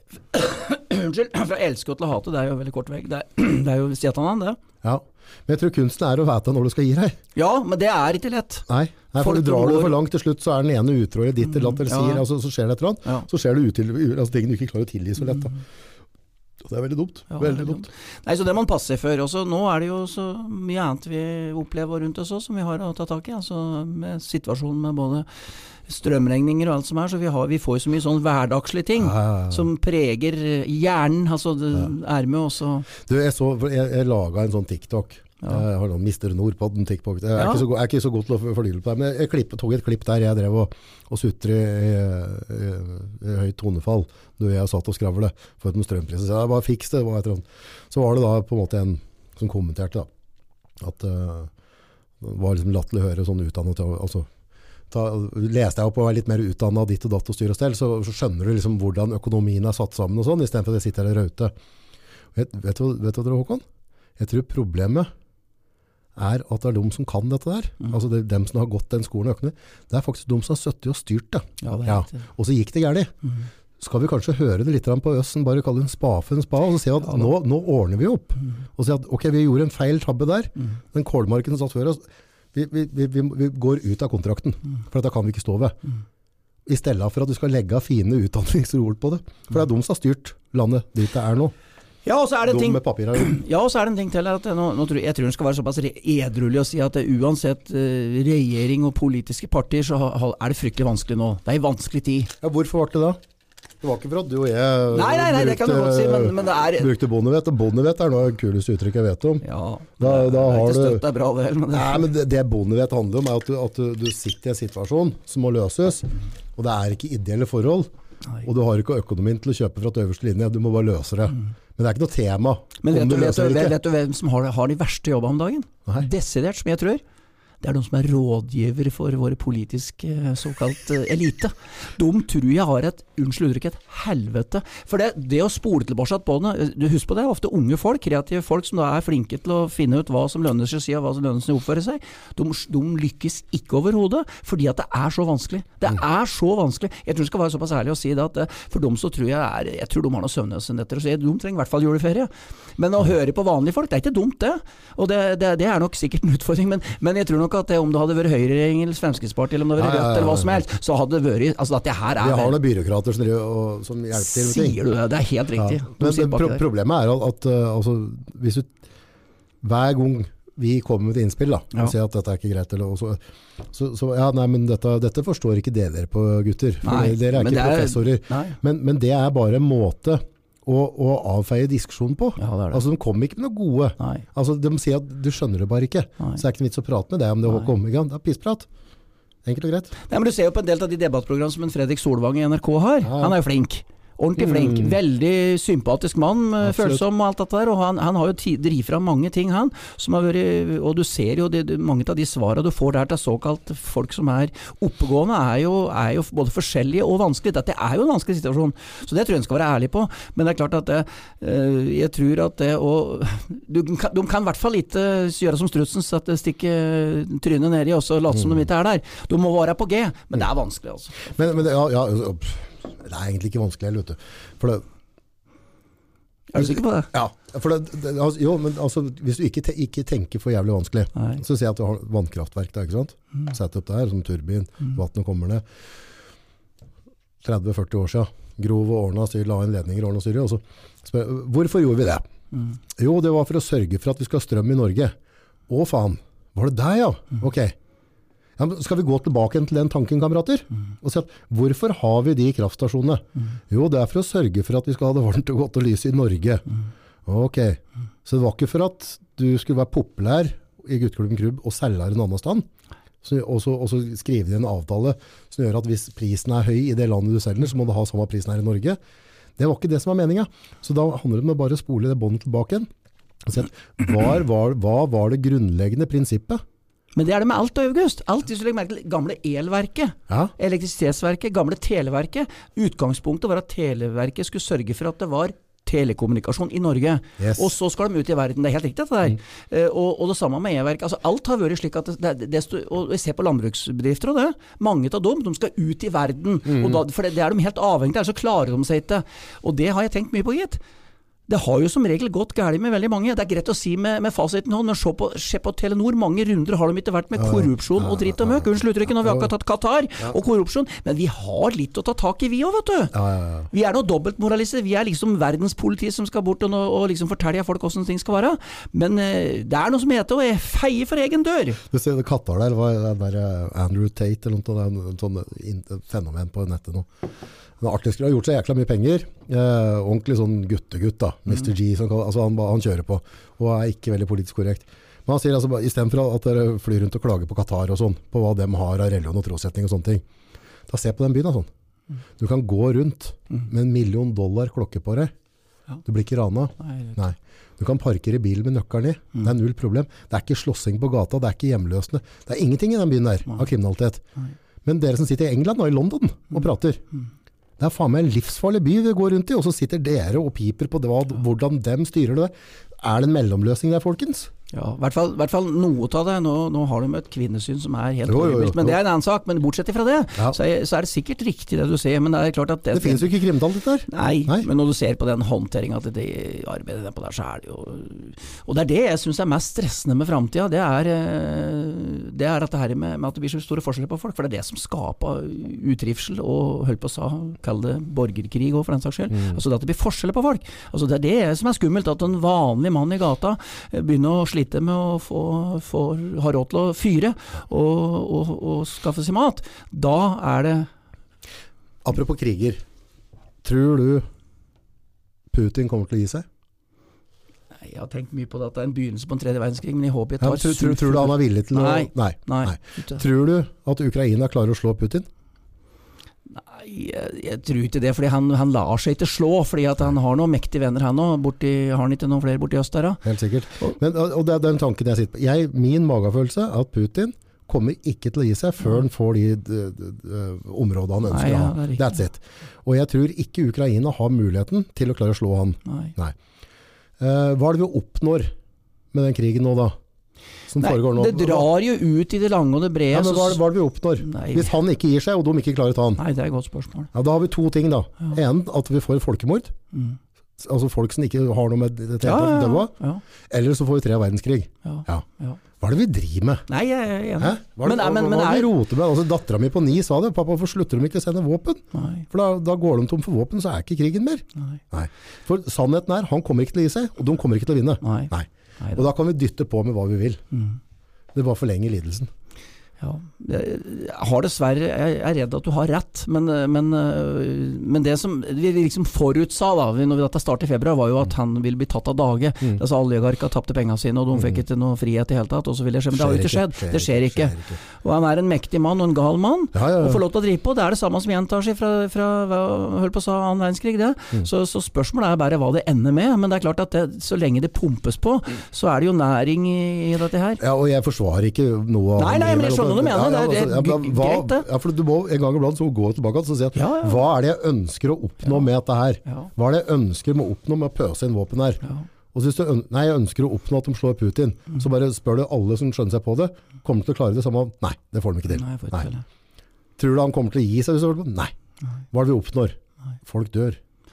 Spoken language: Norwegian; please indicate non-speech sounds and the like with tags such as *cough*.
Unnskyld. *clears throat* Fra elske til å hate, det er jo veldig kort vei. Det *clears throat* det er jo Sietanan, det. Ja. Men jeg tror kunsten er å vite når du skal gi deg. Ja, men det er ikke lett. Nei, Nei for du drar det for langt til slutt, så er den ene utro eller ditt eller datt eller Mm, sier, ja. altså, så skjer det et eller annet. Ja. Så skjer det util, altså, ting du ikke klarer å tilgi så lett. Da. Og Det er veldig dumt. Ja, veldig dumt. Nei, så det må man passe seg for. Også, nå er det jo så mye annet vi opplever rundt oss òg, som vi har å ta tak i. Altså, med situasjonen med både strømregninger og alt som er, så vi, har, vi får jo så mye sånn hverdagslige ting. Ja, ja. Som preger eh, hjernen. Altså, det er med også Du, jeg, så, jeg, jeg laga en sånn TikTok. Jeg har noen Mister Nordpodden TikTok. Jeg er, ikke så, jeg er ikke så god til å fordyle på det, men jeg klipp, tok et klipp der jeg drev og, og sutret i, i, i høyt tonefall når jeg satt og skravlet for at strømprisen. Så jeg bare fiks det. var. Så var det da på en måte en som kommenterte da, at uh, det var liksom latterlig å høre sånn utdannet altså, ta, Leste jeg opp og er litt mer utdannet ditt og datt og styr og stell, så, så skjønner du liksom hvordan økonomien er satt sammen og sånn, istedenfor at jeg sitter her og rauter. Vet, vet, vet du hva, Håkon? Jeg tror problemet er at det er de som kan dette der. Mm. Altså det er dem som har gått den skolen økonomi. Det er faktisk de som har sittet og styrt det. Ja, det Ja. Og så gikk det galt. Mm. Skal vi kanskje høre det litt på Østen, bare kalle en spa for en spa, og så si at Ja, nå, nå ordner vi opp. Mm. Og si at ok, vi gjorde en feil tabbe der. Mm. Den kålmarken som satt før oss, vi, vi, vi, går ut av kontrakten. For dette kan vi ikke stå ved. I stedet for at du skal legge av fine utdanningsord på det. For det er de som har styrt landet dit det er nå. Ja, og så er det en ting. *clears throat* Ja, er det en ting til. At nå, nå tror, jeg tror en skal være såpass edruelig å si at det, uansett eh, regjering og politiske partier, så ha, er det fryktelig vanskelig nå. Det er en vanskelig tid. Ja, hvorfor ble det det? Det var ikke for at du og jeg Nei, nei, nei, det kan du godt si, men, men er brukte bondevett. Og bondevett er noe av det kuleste uttrykket jeg vet om. Ja, Da- da er har ikke du- støtt deg bra, det. Men det, Nei, men det, det bondevett handler om, er at, du, at du, du sitter i en situasjon som må løses. Og det er ikke ideelle forhold. nei. Og du har ikke økonomien til å kjøpe fra øverste linje. Du må bare løse det. Men det er ikke noe tema Men vet du vet, du, vet, vet du hvem som har, har de verste jobba om dagen? Nei. Desidert, som jeg tror. Det er de som er rådgivere for våre politiske eh, såkalt eh, elite. De tror jeg har et, unnskyld uttrykket, et helvete. For det, det å spole tilbake på det, eh, du Husk på det, ofte unge folk, kreative folk som da er flinke til å finne ut hva som lønner seg å si og hva som lønner seg å oppføre seg. De, de lykkes ikke overhodet, fordi at det er så vanskelig. Det Mm. er så vanskelig. Jeg tror jeg skal være såpass ærlig og si det at eh, for dem så tror jeg er Jeg tror de har noe søvnløsnetter. Så de trenger i hvert fall juleferie. Men å høre på vanlige folk, det er ikke dumt det. Og det, det, det er nok sikkert en utfordring. Men, men jeg tror nok at det, om det hadde vært Høyreregjering eller Fremskrittspartiet eller om det hadde vært Rødt eller hva som helst, så hadde det vært Altså at det her Vi er har noen byråkrater som, driver og, som hjelper til. Sier du det? Det er helt riktig. Ja. Men, men pro problemet er at, uh, altså, hvis du, hver gang vi kommer med et innspill da, Ja. og sier at dette er ikke greit, eller, så, så, så ja, nei, men dette, dette forstår ikke det dere på gutter, for Nei, dere er ikke er- professorer. Men, men det er bare en måte å, å avfeie diskusjonen på. Ja, det det. Altså, de kommer ikke med noe gode. Nei. Altså, de sier at du skjønner det bare ikke. Nei. Så det er ikke noe vits å prate med deg om det. Håkon. Det er pissprat. Enkelt og greit. Nei, men Du ser jo på en del av de debattprogram som en Fredrik Solvang i NRK har. Ja. Han er jo flink. Ordentlig flink. Mm. Veldig sympatisk mann, eh, Absolutt. følsom og alt dette der. Og han, han har jo drevet fram mange ting, han. Som har vært, og du ser jo det, mange av de svarene du får der til såkalt folk som er oppegående, er jo, er jo både forskjellige og vanskelige. Dette er jo en vanskelig situasjon, så det tror jeg en skal være ærlig på. Men det er klart at det, eh, jeg tror at det å du, De kan i hvert fall ikke gjøre som strutsen, sette- stikke trynet nedi og så late som de ikke er der. De må være på G, men det er vanskelig, altså. Men, men det, ja, ja, det er egentlig ikke vanskelig, vet du. For det, Er du sikker på det? Ja, for det, det, altså, jo, men altså, hvis du ikke, te, ikke tenker for jævlig vanskelig, Nei. så sier jeg at du har vannkraftverk der, ikke sant? Sett opp der som turbin, vannet kommer ned. 30-40 år siden, grov og ordna styr, la inn ledninger, ordna styr, og så spør jeg, hvorfor gjorde vi det? Jo, det var for å sørge for at vi skal ha strøm i Norge. Å faen, var det deg ja? Ok. Ja, skal vi gå tilbake til den tanken, kamerater? Og si at hvorfor har vi de kraftstasjonene? Jo, det er for å sørge for at vi skal ha det varmt og godt og lyse i Norge. Ok. Så det var ikke for at du skulle være populær i gutteklubben Krubb og selge her en annen stand. Så, og, så, og så skrive inn en avtale som gjør at hvis prisen er høy i det landet du selger, så må du ha samme prisen her i Norge. Det var ikke det som var meninga. Så da handler det om å bare spole det båndet tilbake igjen. Og si at, hva, var, hva var det grunnleggende prinsippet? Men det er det med alt, August. Alt hvis du legger merke til gamle elverket. Ja, Elektrisitetsverket, gamle Televerket. Utgangspunktet var at Televerket skulle sørge for at det var telekommunikasjon i Norge. Yes. Og så skal de ut i verden. Det er helt riktig, dette der. Eh, og, og det samme med E-verket. Altså, alt har vært slik at det, det, det Og jeg ser på landbruksbedrifter og det. Mange av dem de skal ut i verden. Og da, for det, det er de helt avhengig av, ellers så klarer de seg ikke. Og det har jeg tenkt mye på, gitt. Det har jo som regel gått galt med veldig mange. Det er greit å si med, med fasiten i hånd, men se på, se på Telenor. Mange runder har de ikke vært med korrupsjon og dritt og møkk. Unnskyld uttrykket, nå har vi akkurat tatt Qatar og korrupsjon. Men vi har litt å ta tak i, vi òg, vet du. Vi er noe dobbeltmoralister. Vi er liksom verdenspoliti som skal bort og, og liksom fortelle folk hvordan ting skal være. Men eh, det er noe som heter å feie for egen dør. Du ser det Qatar der, var det der eh, Andrew Tate eller noe, det er sånn fenomen på nettet nå. En artist har gjort seg jækla mye penger. Eh, ordentlig sånn guttegutt da. Mr. G, som, altså han, han kjører på. Og er ikke veldig politisk korrekt. Men han sier altså, istedenfor at dere flyr rundt og klager på Qatar og sånn, på hva de har av religion og trossetning og sånne ting, da se på den byen da sånn. Du kan gå rundt med en million dollar klokke på deg. Du blir ikke rana. Nei. Du kan parkere bilen med nøkkelen i. Det er null problem. Det er ikke slåssing på gata, det er ikke hjemløsende. Det er ingenting i den byen der av kriminalitet. Men dere som sitter i England og i London og prater, det er faen meg en livsfarlig by vi går rundt i, og så sitter dere og piper på det, hvordan dem styrer det. Er det en mellomløsning der, folkens? Ja, i hvert fall, hvert fall noe av det. Nå, nå har de et kvinnesyn som er helt horribelt. Men det er en annen sak. Men bortsett fra det, Ja. så, er, så er det sikkert riktig det du sier. Men det er klart at det, Det finnes jo ikke kriminalitet der. Nei, Nei. men når du ser på den håndteringa til det arbeidet der på der, så er det jo Og det er det jeg syns er mest stressende med framtida. Det, er, at det er her med, med at det blir så store forskjeller på folk. For det er det som skaper utrivsel og holdt på å sa, kall det borgerkrig òg, for den saks skyld. Altså det at det blir forskjeller på folk. Altså Det er det som er skummelt. At en vanlig mann i gata eh, begynner å slite med å få, få ha råd til å fyre og, og, og skaffe seg mat. Da er det Apropos kriger. Tror du Putin kommer til å gi seg? Jeg har tenkt mye på det at det er en begynnelse på en tredje verdenskrig, men jeg håper jeg Ja, tar tror, tror, tror du han er villig til å. Nei. Nei. Nei. Tror du at Ukraina klarer å slå Putin? Nei, jeg, jeg tror ikke det, fordi han, han lar seg ikke slå. Fordi at han har noen mektige venner, han òg. Har han ikke noen flere borti øst der, da? Helt sikkert. Men, og det er den tanken jeg sitter på. Jeg, min magefølelse er at Putin kommer ikke til å gi seg før han får de, de, de, de områdene han ønsker Nei, ja, å ha. That's it. Og jeg tror ikke Ukraina har muligheten til å klare å slå han. Nei. Eh, hva er det vi oppnår med den krigen nå, da? Som Nei, foregår nå? det drar jo ut i det lange og det brede. ja, men hva, hva er det vi oppnår? Nei. Hvis han ikke gir seg, og de ikke klarer å ta han? Nei, det er et godt spørsmål. Ja, da har vi to ting, da. En, at vi får folkemord. Mm. Altså folk som ikke har noe med det å ja, dø ja, ja, Eller så får vi tre verdenskrig. ja, Ja. ja. Hva er det vi driver med? Nei, jeg er enig. Hva er det, Men- men- men hva er det vi roter med? Altså, Dattera mi på ni sa det. Pappa, hvorfor slutter de ikke å sende våpen? Nei, For da, da går de tom for våpen, så er ikke krigen mer. nei, Nei. For sannheten er, han kommer ikke til å gi seg, og de kommer ikke til å vinne. nei. Nei. nei Og da kan vi dytte på med hva vi vil. Mm. Det bare forlenger lidelsen. Ja, jeg har dessverre Jeg er redd at du har rett, men, men, men det som vi liksom forutsa da når dette startet i februar, var jo at han ville bli tatt av dage. Mm. Altså Oligarka tapte pengene sine, og de fikk ikke noe frihet i hele tatt. Og så ville det skje, men det har jo ikke skjedd. Det skjer ikke. Og han er en mektig mann og en gal mann. Ja, ja, Og får lov til å drive på. Det er det samme som gjentar seg fra, fra holdt på å sa annen verdenskrig. Det. Mm. Så, så spørsmålet er bare hva det ender med. Men det er klart at det, så lenge det pumpes på, så er det jo næring i, i dette her. Ja, og jeg forsvarer ikke noe av Nei, nei, men jeg skjønner du mener. Det er- det ja, g- hva, greit, det. Ja, for du må en gang iblant så gå tilbake og si at hva er det jeg ønsker å oppnå med dette her? Hva er det jeg ønsker med å oppnå med å pøse inn våpen her? Og så hvis du nei, jeg ønsker å oppnå at de slår Putin, så bare spør du alle som skjønner seg på det, kommer de til å klare det samme? Nei, det får de ikke til. Nei. Tror du han kommer til å gi seg? Nei. Hva er det vi oppnår? Folk dør.